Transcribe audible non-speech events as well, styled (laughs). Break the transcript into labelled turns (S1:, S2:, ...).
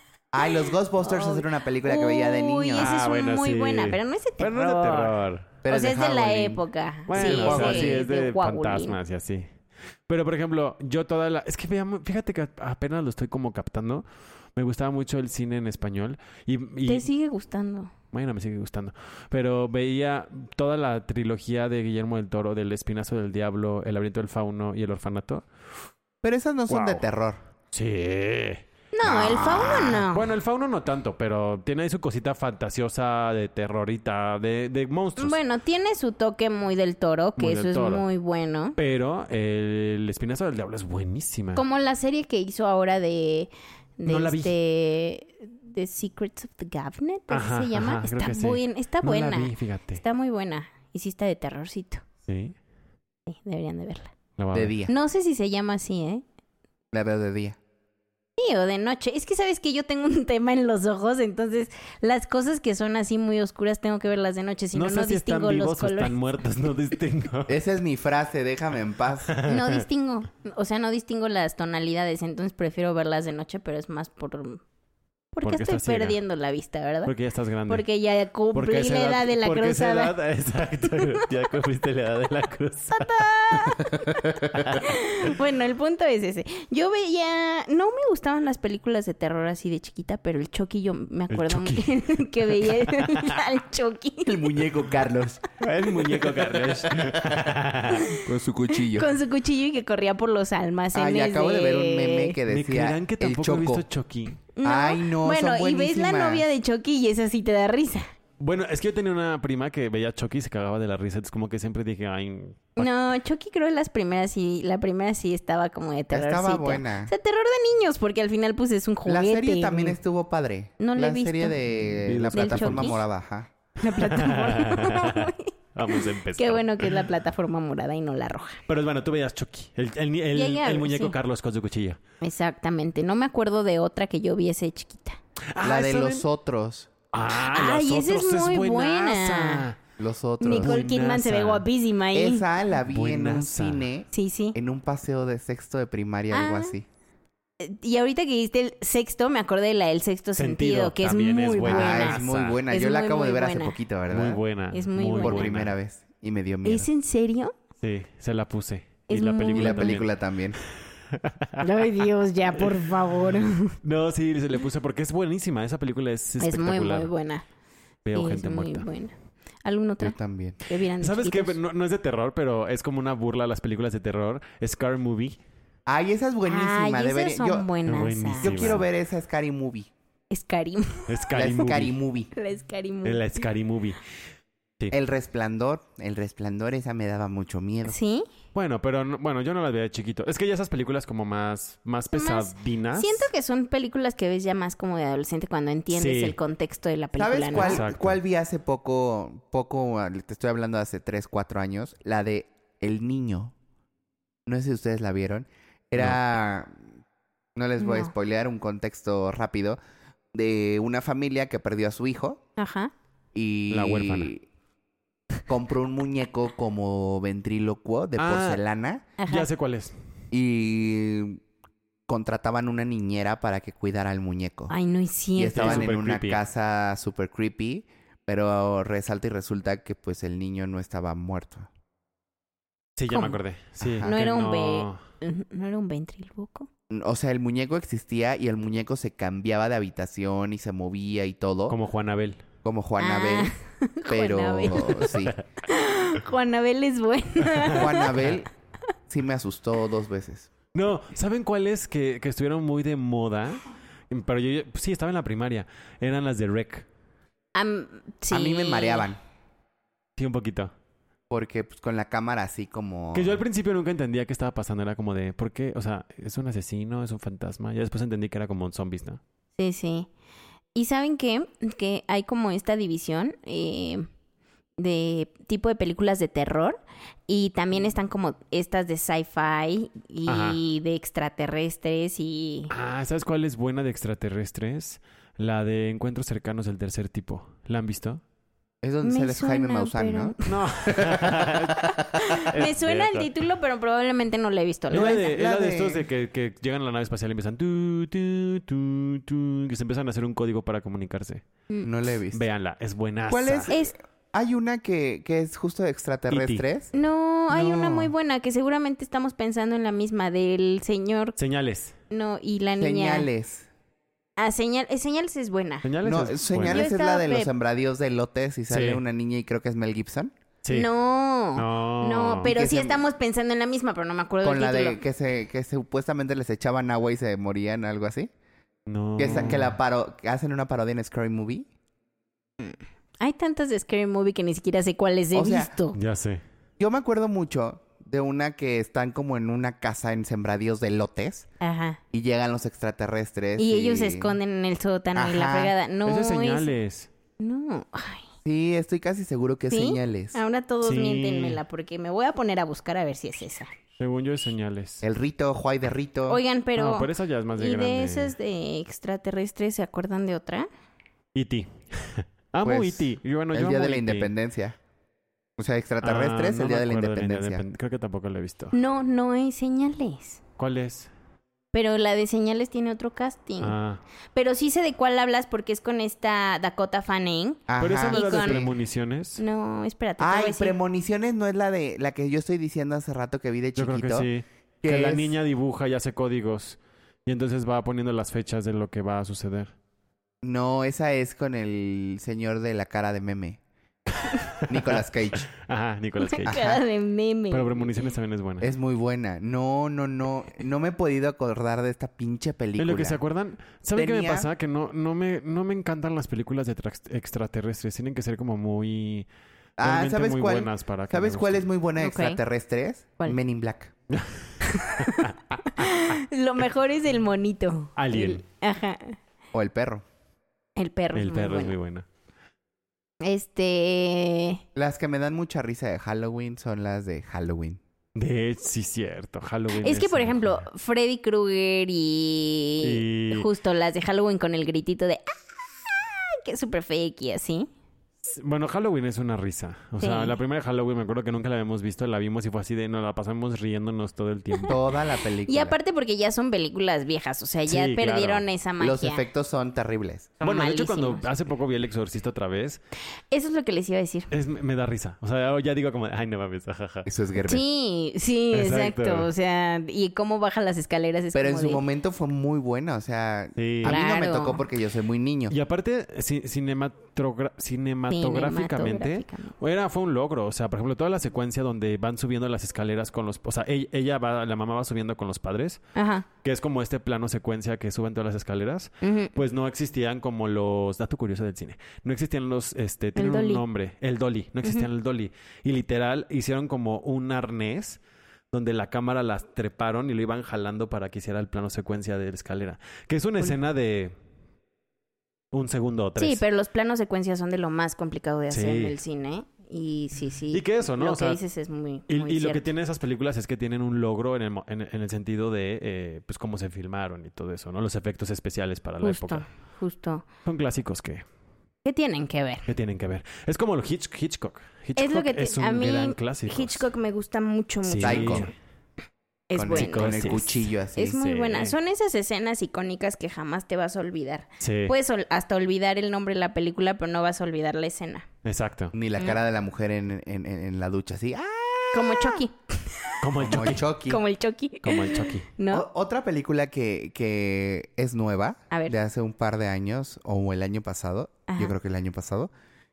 S1: Ay, los Ghostbusters
S2: Oh.
S1: era una película que veía de
S2: Uy,
S1: niño.
S2: esa es
S3: Ah, bueno,
S2: muy
S3: sí.
S2: buena, pero no es de terror.
S3: Bueno, no es de terror.
S1: Pero
S2: o sea, es de la
S1: Halloween.
S2: época.
S3: Bueno,
S2: sí,
S3: o sea,
S2: es de,
S3: sí, es de,
S2: Halloween.
S3: fantasmas y así. Pero, por ejemplo, yo toda la... Es que me amo- fíjate que apenas lo estoy como captando. Me gustaba mucho el cine en español. Y, y-
S2: Te sigue gustando.
S3: Bueno, me sigue gustando. Pero veía toda la trilogía de Guillermo del Toro, del Espinazo del Diablo, El laberinto del fauno y El orfanato.
S1: Pero esas no son de
S3: Wow.
S1: terror.
S3: Sí.
S2: No, el fauno no.
S3: Bueno, el fauno no tanto, pero tiene ahí su cosita fantasiosa de terrorita, de, de monstruos.
S2: Bueno, tiene su toque muy del toro, que
S3: Muy del
S2: eso es
S3: toro.
S2: muy bueno.
S3: Pero el Espinazo del Diablo es buenísima.
S2: Como la serie que hizo ahora de,
S3: Ah.
S2: de
S3: No la vi.
S2: este The Secrets of the Cabinet, así
S3: Ajá,
S2: se llama.
S3: ajá, creo
S2: está
S3: que sí.
S2: buen- está
S3: No
S2: buena,
S3: la vi, fíjate.
S2: está muy buena. Y sí está de terrorcito.
S3: Sí.
S2: Sí, deberían de verla.
S3: la voy a
S1: De
S3: ver.
S1: día.
S2: No sé si se llama así, ¿eh?
S1: La veo de día.
S2: Sí, o de noche. Es que sabes que yo tengo un (laughs) tema en los ojos, entonces las cosas que son así muy oscuras tengo que verlas de noche, si no,
S3: no sé
S2: no
S3: si están
S2: distingo los
S3: vivos o
S2: colores. ¿Eh?
S3: están muertos,
S2: (laughs)
S3: no distingo.
S1: Esa es mi frase, déjame en paz.
S3: (laughs)
S1: (laughs)
S2: No distingo, o sea, no distingo las tonalidades, entonces prefiero verlas de noche, pero es más por porque,
S3: Porque
S2: estoy
S3: estás ciega.
S2: perdiendo la vista, ¿verdad? Porque,
S3: Porque ya estás grande.
S2: ya cumplí
S3: Porque a esa
S2: la edad, de la
S3: porque a esa
S2: cruzada.
S3: edad- (laughs) exacto. Ya cumpliste la edad de la cruzada.
S2: (laughs) Bueno, el punto es ese. Yo veía, no me gustaban las películas de terror así de chiquita, pero el Chucky yo me acuerdo muy bien (laughs)
S3: (laughs)
S2: que veía al Chucky.
S1: El muñeco Carlos.
S3: El muñeco Carlos.
S1: Con su cuchillo.
S2: Con su cuchillo y que corría por los almacenes.
S1: Ay, acabo de ver un meme que
S3: Me
S1: decía
S3: creerán que
S1: el
S3: tampoco he
S1: choco.
S3: visto Chucky.
S2: No.
S1: Ay, no,
S2: Bueno,
S1: son
S2: y ves la
S1: buenísimas.
S2: novia de Chucky y esa sí te da risa.
S3: Bueno, es que yo tenía una prima que veía Chucky y se cagaba de la risa. Es como que siempre dije, ay,
S2: No, Chucky creo que las primeras sí, la primera sí estaba como de terror.
S1: Estaba buena.
S2: O sea, terror de niños, porque al final pues es un juguete.
S1: La serie también estuvo padre.
S2: No la
S1: la
S2: he visto.
S1: serie de
S3: ¿Del
S1: la plataforma
S2: Chucky?
S1: morada, ajá.
S2: La
S1: (laughs)
S2: plataforma.
S3: vamos a empezar.
S2: Qué bueno que es la plataforma morada y no la roja.
S3: Pero bueno, tú veías Chucky. El, el- el-
S2: Llegué a
S3: el
S2: ver,
S3: muñeco
S2: sí.
S3: Carlos con su cuchillo.
S2: Exactamente. No me acuerdo de otra que yo viese chiquita.
S1: la de los otros.
S3: Ah,
S2: Ay,
S3: los
S2: esa es
S3: otros es
S2: muy
S3: buenaza.
S2: buena.
S1: Los otros.
S2: Nicole Kidman se ve
S3: Buenaza.
S2: guapísima ahí.
S1: Esa la vi en un
S3: Buenaza.
S1: cine,
S2: Sí, sí.
S1: en un paseo de sexto de primaria, algo
S2: Ah.
S1: así.
S2: eh, Y ahorita que viste el sexto, me acordé de la del sexto sentido,
S3: Sentido,
S2: que es muy
S3: también es
S2: buena.
S3: buena.
S1: Ah, es muy buena.
S2: Es
S1: Yo la
S2: muy,
S1: acabo
S2: muy
S1: de ver hace
S2: buena.
S1: poquito, ¿verdad?
S3: Muy buena.
S2: Es muy
S3: buena.
S2: buena.
S1: Por primera vez. Y me dio miedo.
S2: ¿Es en serio?
S3: Sí, se la puse.
S2: Es
S3: y la
S2: muy-
S3: película
S1: Y la
S3: también.
S2: (laughs)
S1: película también.
S2: Ay, Dios, Pues ya, por favor.
S3: No, sí, se le puse porque es buenísima. Esa película es
S2: Es muy,
S3: espectacular.
S2: muy buena.
S3: Veo
S2: Sí,
S3: gente
S2: es muy
S3: muerta.
S2: buena. ¿Alguna
S1: Yo
S2: otra
S1: también.
S2: que vieran
S3: ¿Sabes qué?
S2: chiquitos?
S3: No, no es de terror, pero es como una burla a las películas de terror. Scar Movie.
S1: Ay, esa es buenísima.
S2: Ay,
S1: debería-
S2: esas son
S1: Yo,
S2: buenas. ah.
S3: Buenísima.
S1: yo
S3: Sí,
S1: quiero
S3: va.
S1: ver esa Scary Movie.
S2: Scary. (laughs)
S3: Scary
S1: la
S3: Movie.
S1: Scary Movie.
S2: La Scary Movie.
S3: La Scary Movie. Sí.
S1: El resplandor, el resplandor, esa me daba mucho miedo.
S2: ¿Sí?
S3: Bueno, pero no- bueno, yo no las veía de chiquito. Es que ya esas películas como más, más
S2: Más-
S3: pesadinas.
S2: Siento que son películas que ves ya más como de adolescente cuando entiendes
S3: Sí.
S2: el contexto de la película.
S1: ¿Sabes
S2: ¿no?
S1: cuál,
S3: Exacto.
S1: cuál vi hace poco, poco, ah, te estoy hablando de hace 3, 4 años? La de El Niño. No sé si ustedes la vieron. Era, no, les voy a
S2: No.
S1: spoilear un contexto rápido, de una familia que perdió a su hijo
S2: Ajá.
S1: y...
S3: La huérfana.
S1: Compró un muñeco como ventrílocuo de
S3: Ah.
S1: porcelana
S2: Ajá.
S3: Ya sé cuál es.
S1: y contrataban una niñera para que cuidara al muñeco.
S2: Ay, no es
S1: Y
S2: cierto.
S1: estaban en
S3: súper
S1: una
S3: creepy.
S1: casa super creepy, pero resalta y resulta que pues el niño no estaba muerto.
S3: Sí, ya me
S2: ¿Cómo?
S3: acordé. Sí.
S1: Ajá.
S2: No
S3: que
S2: era un ¿No era un ventríloco?
S1: O sea, el muñeco existía y el muñeco se cambiaba de habitación y se movía y todo, como,
S3: Como Juanabel.
S2: Ah,
S1: Juanabel,
S2: (laughs)
S1: pero
S2: Juanabel.
S1: sí.
S2: (gasps) Juanabel es buena.
S1: Juanabel sí me asustó dos veces.
S3: No, ¿saben cuáles que, que estuvieron muy de moda? Pero yo, yo- sí, estaba en la primaria. Eran las de Rec.
S2: Am-
S1: A mí me
S2: sí.
S1: mareaban
S3: Sí, un poquito.
S1: porque pues con la cámara así como
S3: Que yo al principio nunca entendía qué estaba pasando. Era como de, ¿por qué? O sea, ¿es un asesino? ¿Es un fantasma? Ya después entendí que era como un zombies, ¿no?
S2: Sí, sí. ¿Y saben qué? Que hay como esta división eh, de tipo de películas de terror y también están como estas de sci-fi y
S3: Ajá.
S2: de extraterrestres y...
S3: Ah, ¿sabes cuál es buena de extraterrestres? La de Encuentros Cercanos del Tercer Tipo. ¿La han visto?
S1: es donde
S2: Me
S1: sale Jaime
S2: suena,
S1: Maussan, ¿no?
S3: (laughs) No.
S2: Me suena el título, pero probablemente no lo he visto.
S3: Es
S2: Lo
S3: la
S2: voy a-
S3: de, es
S1: la
S3: la de
S1: de-
S3: estos de que, que llegan a la nave espacial y empiezan... tu, tu, tu, tu, que se empiezan a hacer un código para comunicarse.
S1: No le he visto.
S3: Véanla, es buena.
S1: ¿Cuál es?
S2: Es-
S1: Hay una que, que es justo de extraterrestres.
S2: No, hay una
S1: No.
S2: muy buena que seguramente estamos pensando en la misma del señor
S3: Señales.
S2: no y la niña.
S1: Señales.
S2: Ah, señal, eh, señales es buena.
S3: Señales
S1: No, eh,
S3: es
S1: señales
S2: Yo
S1: es la
S2: estaba
S1: de
S2: pe-
S1: los sembradíos de lotes y sale
S3: Sí.
S1: una niña y creo que es Mel Gibson.
S3: buena. Sí.
S2: No.
S3: No.
S2: No, pero
S1: Que
S2: sí
S1: se-
S2: estamos pensando en la misma, pero no me acuerdo
S1: Con
S2: del
S1: la
S2: título.
S1: de que se que supuestamente les echaban agua y se morían, algo así.
S3: No.
S1: Que, esa- que
S3: Oh.
S1: la paro que hacen una parodia en Scary Movie.
S2: Hay tantas de Scary Movie que ni siquiera sé cuáles he
S1: O sea,
S2: visto.
S3: Ya sé.
S1: Yo me acuerdo mucho de una que están como en una casa en sembradíos de lotes
S2: Ajá.
S1: y llegan los extraterrestres.
S2: Y ellos se esconden en el sótano y la
S1: Ajá.
S2: fregada. No,
S3: Ese es
S2: es-
S3: señales.
S2: No. Ay,
S1: Sí, estoy casi seguro que es
S2: ¿Sí? Ah.
S1: señales.
S2: ahora todos
S3: Sí.
S2: miéntenmela porque me voy a poner a buscar a ver si es esa.
S3: Según yo es señales.
S1: El rito, Juay de rito.
S2: Oigan, pero...
S3: No, pero esa ya es más de
S2: ¿Y
S3: grande.
S2: de esas de extraterrestres se acuerdan de otra?
S3: E.T. E (laughs) Amo
S1: Pues,
S3: E.T. Yo, bueno,
S1: el
S3: yo
S1: día
S3: amo
S1: de la
S3: E.T..
S1: independencia. O sea,
S3: Ah,
S1: extraterrestres,
S3: no
S1: el día
S3: me
S1: de la
S3: acuerdo del Día de la
S1: independencia.
S3: Independ- Creo que tampoco lo he visto.
S2: No, no hay señales.
S3: ¿Cuál es?
S2: Pero la de señales tiene otro casting.
S3: Ah.
S2: Pero sí sé de cuál hablas porque es con esta Dakota Fanning.
S3: Pero esa
S1: Ajá.
S3: no
S2: Y
S3: era de
S2: con-
S3: premoniciones.
S2: No, espérate. te voy a
S1: Ay,
S2: decir.
S1: premoniciones no es la de la que yo estoy diciendo hace rato que vi de
S3: Yo
S1: chiquito.
S3: creo que sí.
S1: que
S3: Que la
S1: es-
S3: niña dibuja y hace códigos. Y entonces va poniendo las fechas de lo que va a suceder.
S1: No, esa es con el señor de la cara
S3: (laughs)
S1: de meme. Nicolas Cage.
S3: Ajá,
S2: (laughs)
S3: Nicolas
S1: Ah,
S3: Cage.
S2: Cara de meme.
S3: Pero premoniciones también es buena.
S1: Es muy buena. No, no, no. No me he podido acordar de esta pinche
S3: ¿De
S1: película.
S3: lo que se acuerdan? ¿Saben qué me
S1: Tenía-
S3: pasa? Que no, no, me, no me encantan las películas de trax- extraterrestres. Tienen que ser como muy...
S1: ah,
S3: realmente
S1: ¿sabes
S3: muy
S1: cuál?
S3: buenas para que
S1: ¿Sabes
S3: me
S1: cuál es
S3: gusten.
S1: muy buena de
S2: Ok.
S1: extraterrestres?
S2: ¿Cuál?
S1: Men in Black.
S2: Lo mejor es el monito.
S3: Alien.
S2: El- ajá.
S1: O el perro.
S2: El perro. es
S3: El
S2: muy
S3: perro es
S2: bueno.
S3: muy buena.
S2: Este.
S1: Las que me dan mucha risa de Halloween son las de Halloween.
S3: De hecho, sí, cierto. Halloween.
S2: Es que, por
S3: una-
S2: ejemplo, eh, Freddy Krueger y...
S3: Y-
S2: Justo las de Halloween con el gritito de. ¡Ah! Que es súper fake y así.
S3: Bueno, Halloween es una risa. O sea,
S2: Sí.
S3: la primera de Halloween me acuerdo que nunca la habíamos visto, la vimos y fue así de nos la pasamos riéndonos todo el tiempo.
S1: Toda la película.
S2: Y aparte, porque ya son películas viejas. O sea, ya
S3: Sí, claro.
S2: perdieron esa magia.
S1: Los efectos son terribles.
S2: Son
S3: bueno, de hecho, cuando ah
S2: malísimos.
S3: hace poco vi El Exorcista otra vez,
S2: Eso es lo que les iba a decir.
S3: es, me da risa. O sea, ya digo como, ay, no mames, jajaja.
S1: Eso es Gerber.
S2: Sí, sí, exacto.
S3: Exacto.
S2: O sea, y cómo baja las escaleras es
S1: Pero en
S2: como
S1: su
S2: de-
S1: momento fue muy buena, o sea,
S3: Sí.
S1: a mí no me
S2: Claro.
S1: tocó porque yo soy muy niño.
S3: Y aparte, ci- cinematogra- cinematográficamente, era, fue un logro. O sea, por ejemplo, toda la secuencia donde van subiendo las escaleras con los... O sea, ella, ella va, la mamá va subiendo con los padres,
S2: Ajá.
S3: que es como este plano secuencia que suben todas las escaleras.
S2: Ujú.
S3: Pues no existían como los... Dato curioso del cine. No existían los... Este, tienen un
S2: dolly.
S3: nombre. El dolly. No existían el dolly. Y literal hicieron como un arnés donde la cámara las treparon y lo iban jalando para que hiciera el plano secuencia de la escalera. Que es una escena de... Un segundo o tres.
S2: Sí, pero los planos secuencias son de lo más complicado de hacer
S3: Sí.
S2: en el cine. Y sí, sí.
S3: Y que eso, ¿no?
S2: Lo
S3: O sea,
S2: que dices es muy,
S3: Y,
S2: muy
S3: y lo que
S2: cierto.
S3: tienen esas películas es que tienen un logro en el, mo- en, en el sentido de eh, pues cómo se filmaron y todo eso, ¿no? Los efectos especiales para la
S2: Justo,
S3: época.
S2: justo.
S3: Son clásicos que,
S2: ¿Qué tienen que ver?
S3: que tienen que ver. Es como lo Hitch- Hitchcock. Hitchcock
S2: Es lo que te-
S3: un
S2: a mí
S3: gran clásico.
S2: Hitchcock me gusta mucho, mucho.
S3: Sí.
S1: Psycho.
S2: mucho. Es
S1: con, el,
S2: bueno.
S1: con el
S3: Sí.
S1: cuchillo así.
S2: es muy
S3: sí.
S2: buena. Son esas escenas icónicas que jamás te vas a olvidar.
S3: Sí,
S2: Puedes ol- hasta olvidar el nombre de la película, pero no vas a olvidar la escena.
S3: exacto.
S1: Ni la
S2: Mm.
S1: cara de la mujer en, en- en- en la ducha, así. ¡Ah!
S2: Como Chucky.
S3: Como el
S1: Como el
S3: Chucky.
S1: Chucky.
S2: Como el Chucky.
S3: Como el Chucky.
S2: ¿No?
S1: O- otra película que, que es nueva,
S2: A ver.
S1: de hace un par de años, o el año pasado,
S2: Ajá.
S1: yo creo que el año pasado,